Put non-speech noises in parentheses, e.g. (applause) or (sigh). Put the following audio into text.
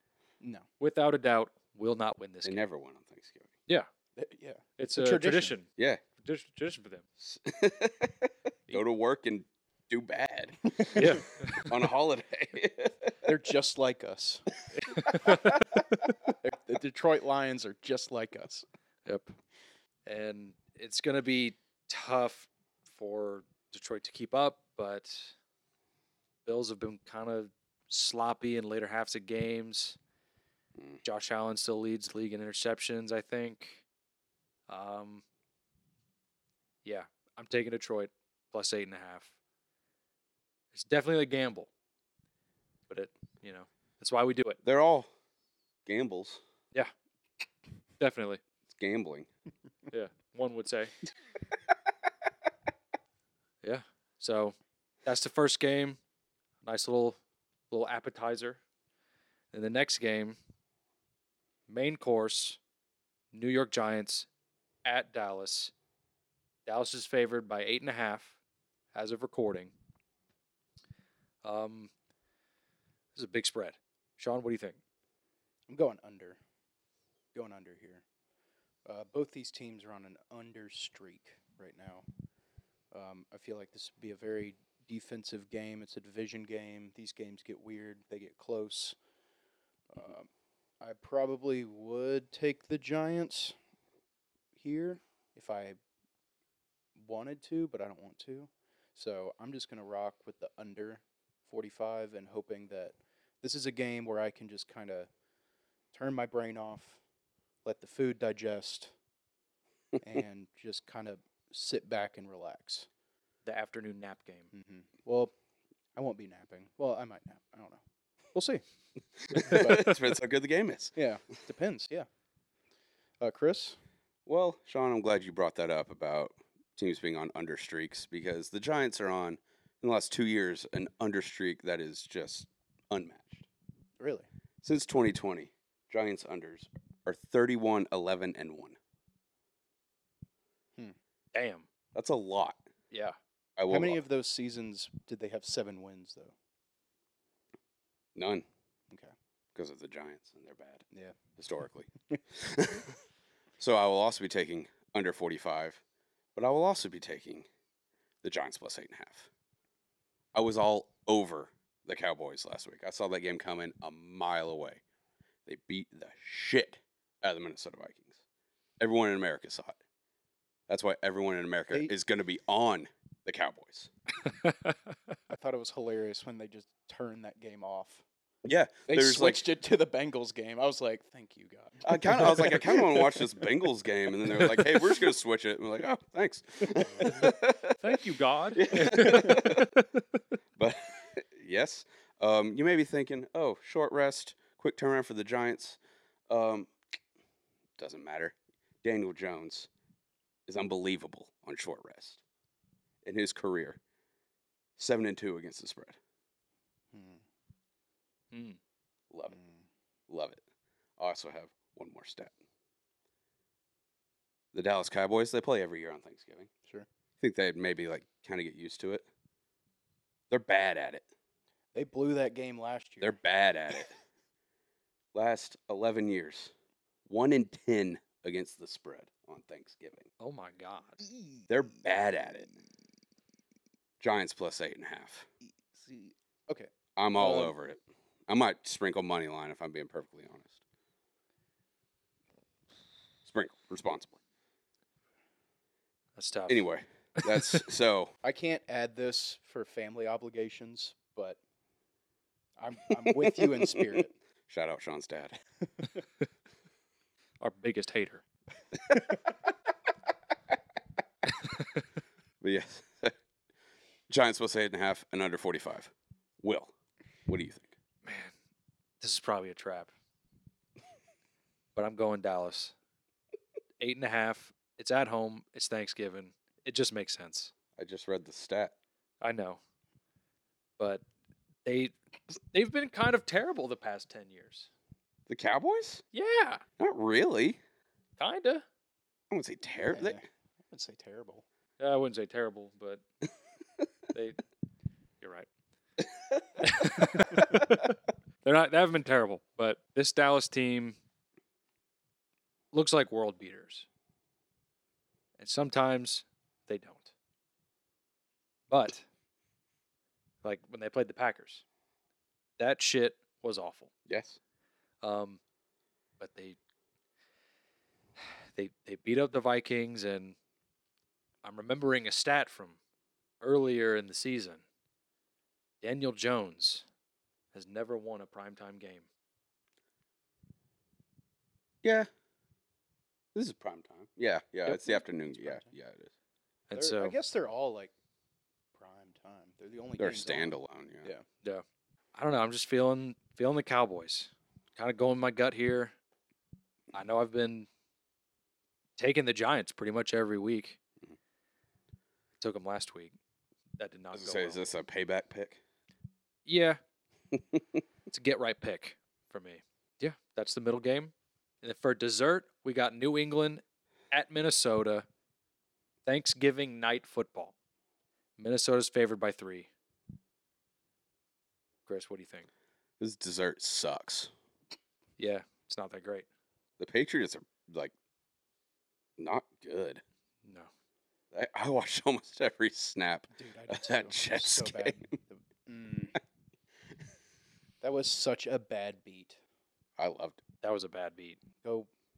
No, Without a doubt, will not win this they game. never won on Thanksgiving. yeah, It's a, a tradition. tradition. tradition. Yeah, Tradi- Tradition for them. go to work and do bad (laughs) Yeah. (laughs) on a holiday. (laughs) they're just like us. (laughs) They're- the Detroit Lions are just like us. yep. And it's going to be tough for Detroit to keep up, but Bills have been kind of sloppy in later halves of games. Mm. Josh Allen still leads league in interceptions, I think. Um, yeah, I'm taking Detroit plus eight and a half. It's definitely a gamble, but it, you know, that's why we do it. They're all gambles. Definitely, It's gambling. (laughs) one would say. yeah. So that's the first game. Nice little little appetizer. And the next game, main course, New York Giants at Dallas. Dallas is favored by eight and a half as of recording. Um, this is a big spread. Sean, what do you think? I'm going under. Going under here. Uh, both these teams are on an under streak right now. Um, I feel like this would be a very defensive game. It's a division game. These games get weird, they get close. Um, I probably would take the Giants here if I wanted to, but I don't want to. So I'm just going to rock with the under 45 and hoping that this is a game where I can just kind of turn my brain off, let the food digest, and (laughs) just kind of sit back and relax. The afternoon nap game. hmm Well, I won't be napping. Well, I might nap. I don't know. We'll see. (laughs) Depends how good the game is. Yeah, depends. Yeah. Uh, Chris. Well, Sean, I'm glad you brought that up about teams being on under streaks because the Giants are on in the last two years an under streak that is just unmatched. Really? Since 2020, Giants unders are 31, 11, and one. Damn. That's a lot. Yeah. I will How many lie. of those seasons did they have seven wins though? none Okay. because of the Giants and they're bad Yeah. (laughs) historically. so I will also be taking under 45, but I will also be taking the Giants plus eight and a half. I was all over the Cowboys last week. I saw that game coming a mile away. They beat the shit out of the Minnesota Vikings. Everyone in America saw it. That's why everyone in America They- is going to be on the Cowboys. I thought it was hilarious when they just turned that game off. Yeah, They There's, like- switched it to the Bengals game. I was like, "Thank you, God." I kind of I was (laughs) like I kind of want to watch this Bengals game, and then they're like, "Hey, we're just going to switch it." And we're like, "Oh, thanks." (laughs) Thank you, God. (laughs) But yes, um, you may be thinking, oh, short rest, quick turnaround for the Giants. Um, doesn't matter. Daniel Jones is unbelievable on short rest in his career. Seven and two against the spread. Hmm, Mm. Love it. hmm. Love it. I also have one more stat. The Dallas Cowboys, they play every year on Thanksgiving. Sure. I think they'd maybe like kind of get used to it. They're bad at it. They blew that game last year. They're bad at it. Last 11 years, 1 in 10 against the spread on Thanksgiving. Oh my God. They're bad at it. Giants plus 8.5. E, See, okay. I'm all Um, over it. I might sprinkle money line if I'm being perfectly honest. Sprinkle responsibly. That's tough. Anyway, (laughs) that's so. I can't add this for family obligations, but I'm I'm with you (laughs) in spirit. Shout out Sean's dad. our biggest hater. But yes, (laughs) Giants plus 8.5 and under 45. Will, what do you think? Man, this is probably a (laughs) trap. but I'm going Dallas. Eight and a half. It's at home. It's Thanksgiving. It just makes sense. I just read the stat. I know. But they they've been kind of terrible the past ten years. The Cowboys? Yeah. Not really. Kinda. I wouldn't say terrible. Yeah, I would say terrible. Yeah, Uh, I wouldn't say terrible, but they you're right. They're not. They haven't been terrible, but this Dallas team looks like world beaters, and sometimes they don't. But like when they played the Packers, that shit was awful. yes. Um, but they they they beat up the Vikings, and I'm remembering a stat from earlier in the season. Daniel Jones has never won a primetime game. Yeah. This is prime time. Yeah, yeah. Yep. It's the afternoon. It's prime yeah, yeah, time. it is. And They're- so I guess they're all like prime time. They're the only They're games on. standalone. Yeah. Yeah. I don't know. I'm just feeling feeling the Cowboys. Kind of going with my gut here. I know I've been taking the Giants pretty much every week. Mhm. Took them last week. That did I not was go gonna say, well. is this a payback pick? (laughs) Yeah. it's a get right pick for me. Yeah, that's the middle game. And then for dessert, we got New England at Minnesota. Thanksgiving night football. Minnesota's favored by three. Chris, what do you think? This dessert sucks. Yeah, it's not that great. The Patriots are like not good. No. I, I (laughs) watched almost every snap. (laughs) Dude, (laughs) I did That too. Jets so bad. The- mm. that was such a bad beat. I loved. It. That was a bad beat. Go